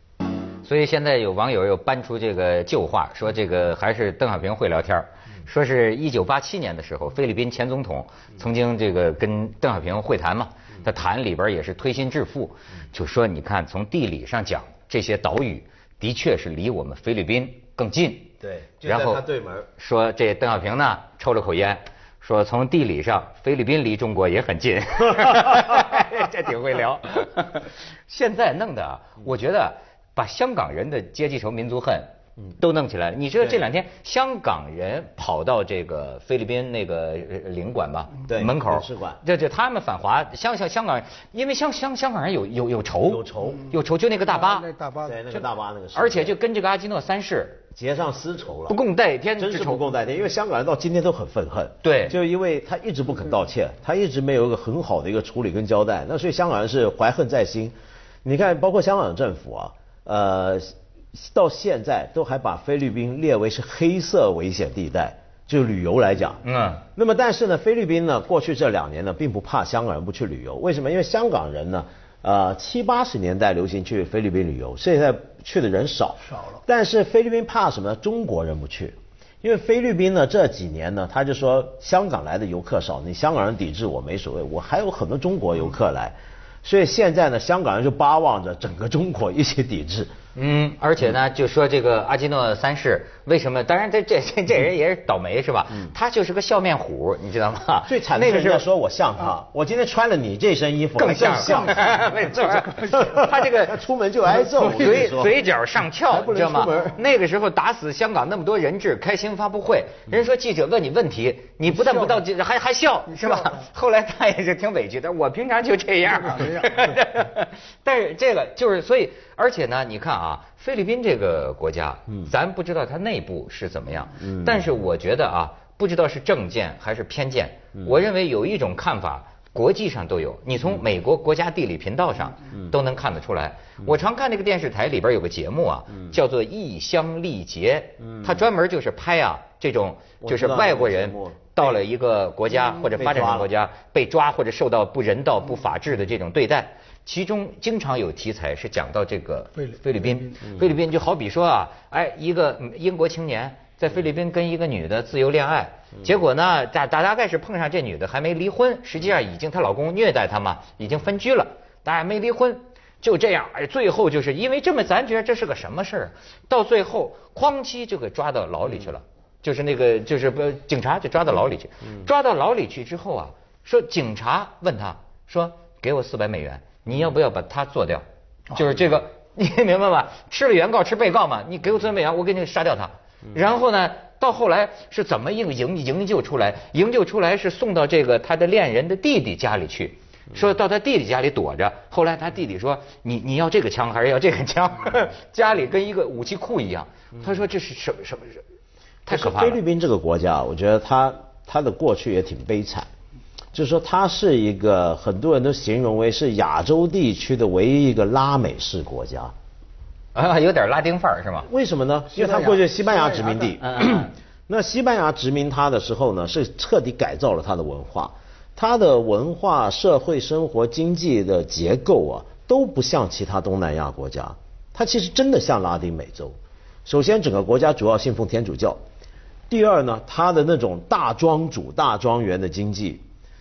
所以现在有网友又搬出这个旧话，说这个还是邓小平会聊天儿说是一九八七年的时候，菲律宾前总统曾经这个跟邓小平会谈嘛，他谈里边也是推心置腹，就说你看从地理上讲，这些岛屿的确是离我们菲律宾更近，对就在然后他对门儿说这邓小平呢抽了口烟，说从地理上菲律宾离中国也很 近，这挺会聊。现在弄的啊，我觉得把香港人的阶级仇、民族恨。都弄起来了。你知道这两天香港人跑到这个菲律宾那个呃领馆吧，对门口领事馆这这他们反华，香香香港，因为香香香港人有有有仇，有仇嗯有仇，就那个大巴，嗯那大巴对那个大巴那个事件，而且就跟这个阿基诺三世结上私仇了，不共戴天真之是不仇。共戴天，因为香港人到今天都很愤恨，对就因为他一直不肯道歉，他一直没有一个很好的一个处理跟交代，那所以香港人是怀恨在心。你看，包括香港政府啊，呃，到现在都还把菲律宾列为是黑色危险地带，就旅游来讲，嗯。那么但是呢，菲律宾呢，过去这两年呢，并不怕香港人不去旅游，为什么？因为香港人呢，呃，七八十年代流行去菲律宾旅游，现在去的人少，少了但是菲律宾怕什么呢？中国人不去，因为菲律宾呢这几年呢，他就说香港来的游客少，你香港人抵制我没所谓，我还有很多中国游客来，所以现在呢，香港人就巴望着整个中国一起抵制。嗯，而且呢，就说这个阿基诺三世为什么？当然这，这这这人也是倒霉是吧？他就是个笑面虎，你知道吗？最惨的那是个人家是说我像他，我今天穿了你这身衣服，更还真像， 没 错，他这个出门就挨揍，我跟你嘴说嘴角上还翘，不你知道能吗出门？那个时候打死香港那么多人质，开新闻发布会，嗯人说记者问你问题，你不但不道歉，还还笑，是吧？后来他也是挺委屈的，我平常就这样就这样。 但是这个就是所以，而且呢，你看啊，菲律宾这个国家，嗯咱不知道它内部是怎么样，但是我觉得啊，不知道是政见还是偏见，嗯我认为有一种看法。国际上都有，你从美国国家地理频道上嗯都能看得出来。我常看那个电视台里边有个节目啊，嗯叫做《异乡丽节》，它专门就是拍啊这种我就是知道外那个国节人目嗯到了一个国家或者发展中国家被抓或者受到不人道、不法治的这种对待。其中经常有题材是讲到这个菲律菲律宾，嗯菲律宾就好比说啊，哎，一个嗯英国青年在菲律宾跟一个女的自由恋爱，结果呢，大大大概是碰上这女的还没离婚，实际上已经她老公虐待她嘛，已经分居了，但还没离婚，就这样，哎，最后就是因为这么，咱觉得这是个什么事儿啊？到最后，哐叽就给抓到牢里去了，就是那个就是不警察就抓到牢里去，抓到牢里去之后啊，说警察问他说给我四百美元，你要不要把他做掉？哦就是这个， 你明白吧？吃了原告吃被告嘛，你给我四百美元，我给你杀掉他。然后呢，到后来是怎么营营营救出来？营救出来是送到这个他的恋人的弟弟家里去。说到他弟弟家里躲着，后来他弟弟说：“你你要这个 嗯枪还是要这个枪？”家里跟一个武器库一样。他说：“这是什么什么？什么太可怕了就是菲律宾这个国家，我觉得它它的过去也挺悲惨，就是说它是一个很多人都形容为是亚洲地区的唯一一个拉美式国家。啊，有点拉丁范儿是吗？为什么呢？因为它过去西班牙嗯殖民地， 那西班牙殖民它的时候呢，是彻底改造了它的文化，它的文化、社会生活、经济的结构啊，都不像其他东南亚国家，它其实真的像拉丁美洲。首先，整个国家主要信奉天主教；第二呢，它的那种大庄主、大庄园的经济，